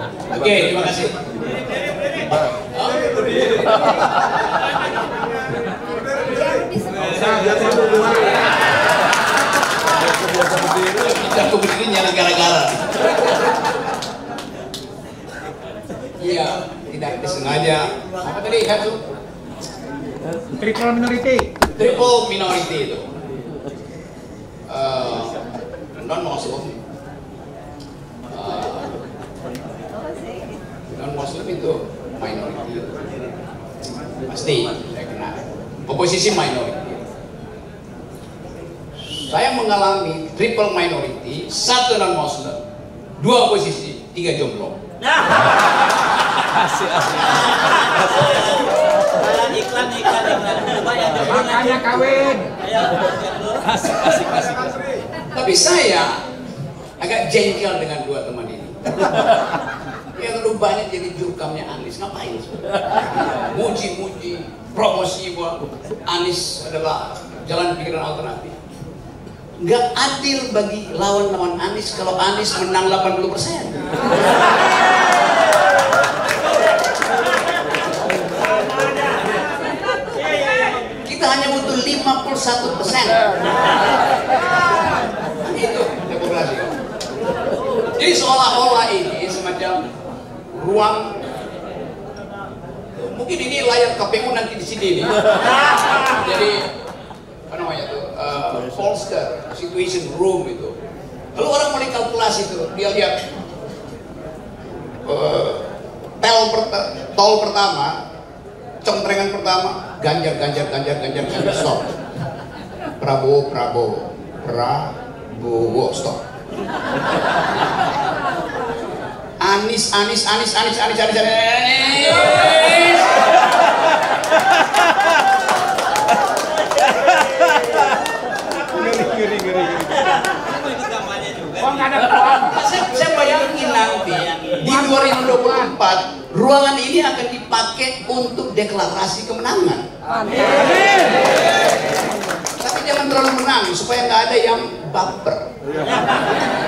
Oke, terima kasih. Aku berdiri nyari gara-gara. Iya, tidak disengaja. Apa tadi? Satu Triple minority. triple minority itu. Eh, non muslim. non muslim itu minority. Pasti saya kenal. Oposisi minority. Saya mengalami triple minority, satu non muslim, dua oposisi, tiga jomblo. Iklan, iklan, iklan, iklan. Coba yang Makanya kawin. Tapi saya agak jengkel dengan dua teman ini. Yang terlalu banyak jadi jurkamnya Anies. Ngapain? Muji-muji, promosi bahwa Anies adalah jalan pikiran alternatif. Nggak adil bagi lawan-lawan Anies kalau Anies menang 80 persen. Kita hanya butuh 51 persen. Itu demokrasi. Jadi seolah-olah ini semacam ruang mungkin ini layar KPU nanti di sini nih. Jadi apa namanya tuh uh, polster situation room itu. Lalu orang mulai kalkulasi itu dia lihat uh, tel perta- tol pertama, centrengan pertama, ganjar ganjar ganjar ganjar ganjar stop. Prabowo Prabowo Prabowo stop. Anis, Anis, Anis, Anis, Anis, Anis, Anis. Ngeri, Ada Saya, saya bayangin nanti di 2024 ruangan ini akan dipakai untuk deklarasi kemenangan. Tapi jangan terlalu menang supaya nggak ada yang baper.